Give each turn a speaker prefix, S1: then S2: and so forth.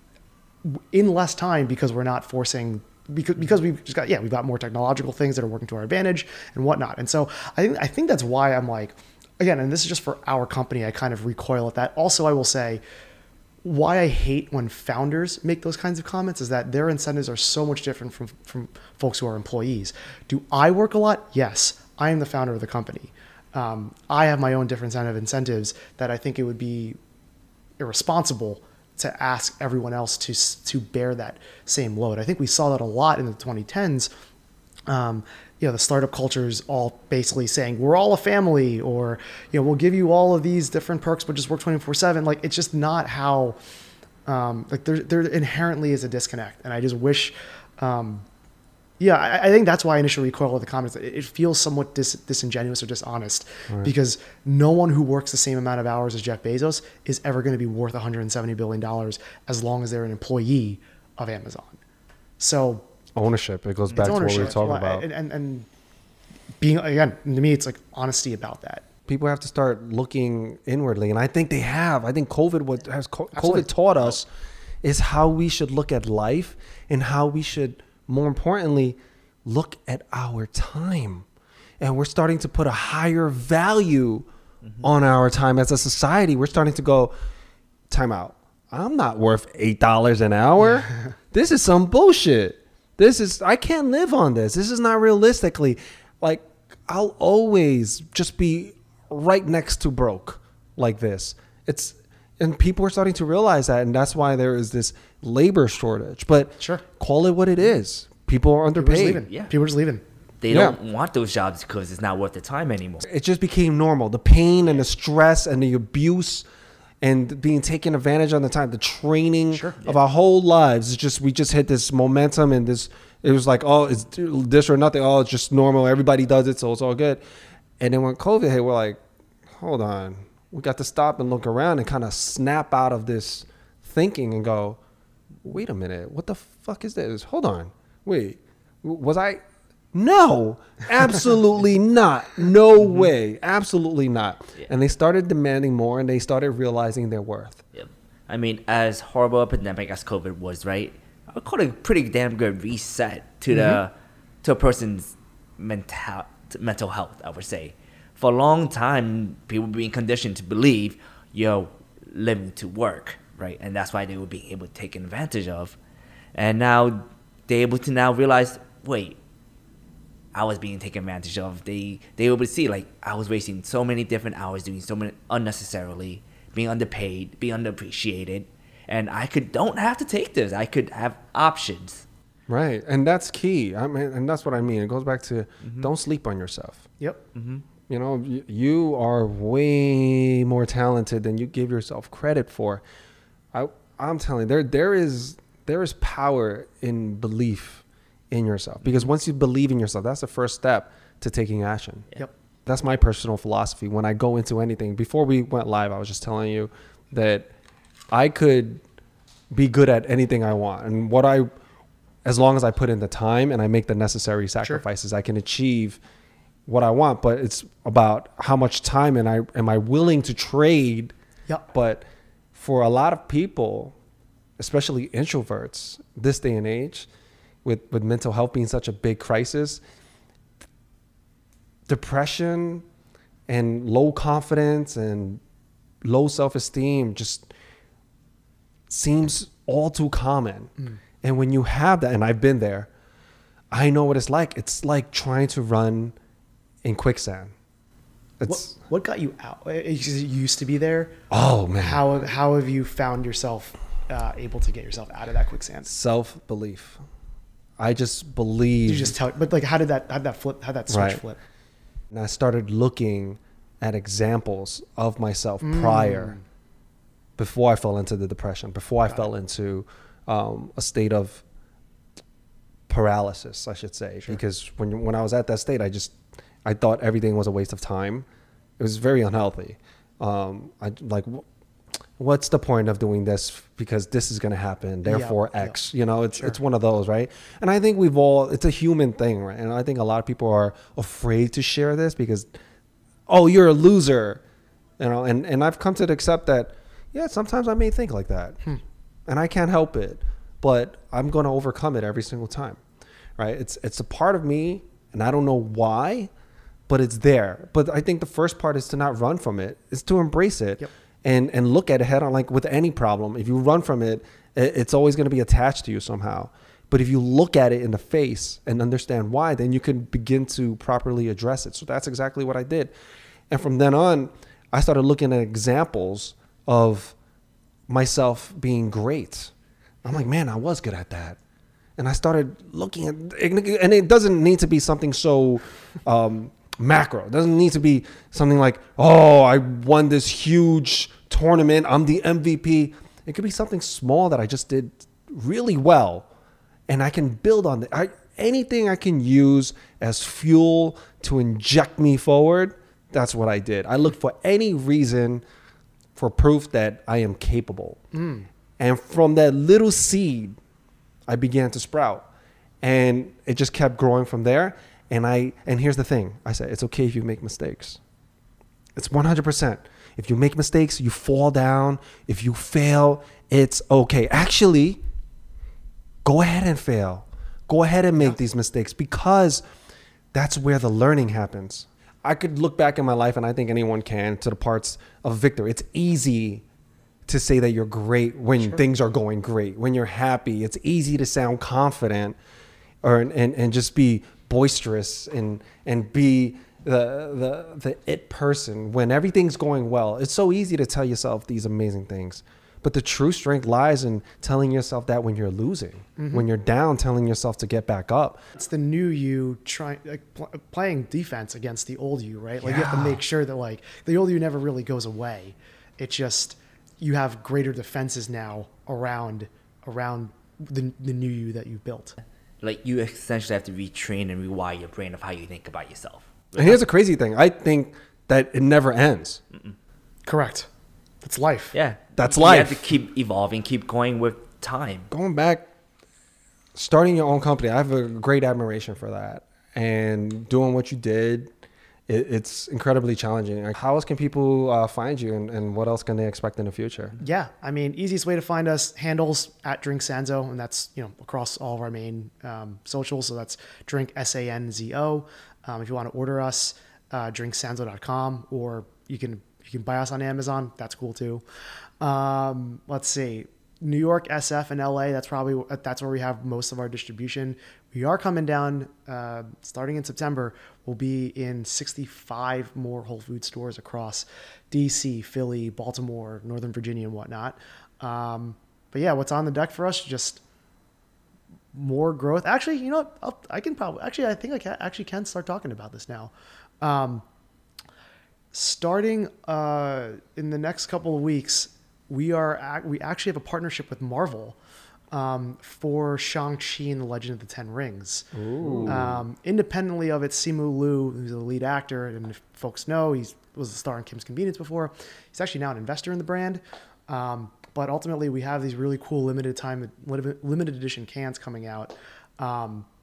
S1: in less time because we're not forcing because because we've just got yeah we've got more technological things that are working to our advantage and whatnot and so I think I think that's why I'm like again and this is just for our company I kind of recoil at that also I will say why I hate when founders make those kinds of comments is that their incentives are so much different from from folks who are employees. Do I work a lot? Yes, I am the founder of the company. Um, I have my own different set of incentives that I think it would be irresponsible to ask everyone else to to bear that same load. I think we saw that a lot in the 2010s. Um, you know, the startup culture is all basically saying we're all a family, or you know, we'll give you all of these different perks, but just work 24 seven. Like it's just not how. Um, like there, there inherently is a disconnect, and I just wish. Um, yeah, I, I think that's why I initially recoiled at the comments. It, it feels somewhat dis, disingenuous or dishonest because no one who works the same amount of hours as Jeff Bezos is ever going to be worth 170 billion dollars as long as they're an employee of Amazon. So
S2: Ownership. It goes back to what we were talking
S1: Well,
S2: about.
S1: and, and and being again to me, it's like honesty about that.
S2: people have to start looking inwardly and i think they have i think covid what has co-
S1: Absolutely.
S2: covid taught us is how we should look at life and how we should more importantly look at our time. And we're starting to put a higher value mm-hmm. on our time as a society. We're starting to go time out. I'm not worth eight dollars an hour. This is some bullshit. This is i can't live on this. This is not realistically. Like i'll always just be right next to broke like this. It's and people are starting to realize that and that's why there is this labor shortage but
S1: Sure.
S2: call it what it is people are
S1: People are just
S2: underpaid
S1: leaving.
S3: Yeah.
S1: People are just leaving.
S3: They
S2: Yeah.
S3: don't want those jobs because it's not worth the time anymore.
S2: it just became normal. The pain and the stress and the abuse and being taken advantage on the time, the training
S1: Sure.
S2: of our whole lives. It's just we just hit this momentum and this. It was like oh, it's this or nothing. Oh, it's just normal. Everybody does it, so it's all good. And then when COVID hit, we're like, hold on, we got to stop and look around and kind of snap out of this thinking and go, wait a minute, what the fuck is this? Hold on, wait, was I? No, absolutely not. No mm-hmm. way, absolutely not.
S3: Yeah.
S2: And they started demanding more, and they started realizing their worth.
S3: Yep. I mean, as horrible a pandemic as COVID was, right? I would call it a pretty damn good reset to the mm-hmm. to a person's mental mental health. I would say, for a long time, people were being conditioned to believe you're living to work, right? And that's why they were being able to take advantage of. And now they're able to now realize, wait, I was being taken advantage of. They they were able to see like I was wasting so many different hours doing so many unnecessarily, being underpaid, being underappreciated, and I could don't have to take this. I could have options.
S2: Right, and that's key. I mean, and that's what I mean. It goes back to mm-hmm. don't sleep on yourself.
S1: Yep. Mm-hmm.
S2: You know, you are way more talented than you give yourself credit for. I, I'm telling you, there, there is, there is power in belief in yourself because once you believe in yourself, that's the first step to taking action.
S1: Yep.
S2: That's my personal philosophy when I go into anything. Before we went live, I was just telling you that I could be good at anything I want, and what I, as long as I put in the time and I make the necessary sacrifices, I can achieve what I want. But it's about how much time and I am I willing to trade.
S1: Yep.
S2: But for a lot of people, especially introverts, this day and age, with with mental health being such a big crisis, depression and low confidence and low self-esteem just seems all too common. Mm. And when you have that, and I've been there, I know what it's like. It's like trying to run in quicksand.
S1: What,
S2: It's
S1: what got you out? Uh, You used to be there.
S2: oh man,
S1: How how have you found yourself uh, able to get yourself out of that quicksand?
S2: self belief. I just believe.
S1: You just tell, but like, how did that how did that flip? How did that switch
S2: Right.
S1: flip?
S2: and I started looking at examples of myself prior, before I fell into the depression, before I fell into um, a state of paralysis, I should say, because when when I was at that state, I just I thought everything was a waste of time. It was very unhealthy. Um, I like what's the point of doing this because this is going to happen therefore
S1: yeah.
S2: x you know? It's it's one of those right? And i think we've all it's a human thing right? And i think a lot of people are afraid to share this because oh you're a loser you know? And and i've come to accept that yeah sometimes i may think like that. And i can't help it but i'm going to overcome it every single time right? It's it's a part of me and i don't know why but it's there. But i think the first part is to not run from it is to embrace it
S1: Yep.
S2: and and look at it head on like with any problem if you run from it it's always going to be attached to you somehow. But if you look at it in the face and understand why then you can begin to properly address it. So that's exactly what i did. And from then on i started looking at examples of myself being great. I'm like man i was good at that. And I started looking at, and it doesn't need to be something so um, macro. It doesn't need to be something like, oh, I won this huge tournament. I'm the MVP. It could be something small that I just did really well, and I can build on it. I, anything I can use as fuel to inject me forward. That's what I did. I looked for any reason for proof that I am capable, hmm. and from that little seed. I began to sprout. And it just kept growing from there. And I and here's the thing. I said it's okay if you make mistakes. It's 100%. If you make mistakes, you fall down, if you fail, it's okay. Actually, go ahead and fail. Go ahead and make these mistakes because that's where the learning happens. I could look back in my life and I think anyone can to the parts of victory. It's easy to say that you're great when things are going great, when you're happy. It's easy to sound confident or and, and just be boisterous and and be the the the it person when everything's going well. It's so easy to tell yourself these amazing things. But the true strength lies in telling yourself that when you're losing, mm-hmm. when you're down, telling yourself to get back up.
S1: It's the new you trying like pl- playing defense against the old you, right? Like you have to make sure that like the old you never really goes away. It just you have greater defenses now around around the the new you that you've built.
S3: Like you essentially have to retrain and rewire your brain of how you think about yourself.
S2: And here's the crazy thing. I think that it never ends.
S1: Correct. That's life.
S3: Yeah,
S2: That's
S3: you
S2: life.
S3: You have to keep evolving, keep going with time.
S2: going back, starting your own company, I have a great admiration for that. And doing what you did, it, it's incredibly challenging. Like, How else can people uh, find you, and, and what else can they expect in the future?
S1: Yeah, I mean, easiest way to find us handles at Drink Sanzo, and that's you know across all of our main um, socials. So that's Drink S A N Z O. Um, if you want to order us, uh, drinksanzo.com, or you can you can buy us on Amazon. That's cool too. Um, let's see, New York, SF, and LA. That's probably that's where we have most of our distribution. We are coming down uh, starting in September. We'll be in 65 more Whole Food stores across DC, Philly, Baltimore, Northern Virginia, and whatnot. Um, but yeah, what's on the deck for us? Just more growth. Actually, you know. I'll, I can probably actually I think I can, actually can start talking about this now. Um, starting uh, in the next couple of weeks, we are we actually have a partnership with Marvel um, for Shang Chi and the Legend of the Ten Rings. Um, independently of it, Simu Liu, who's the lead actor, and if folks know, he was the star in Kim's Convenience before. He's actually now an investor in the brand. Um, but ultimately, we have these really cool limited time, limited edition cans coming out um,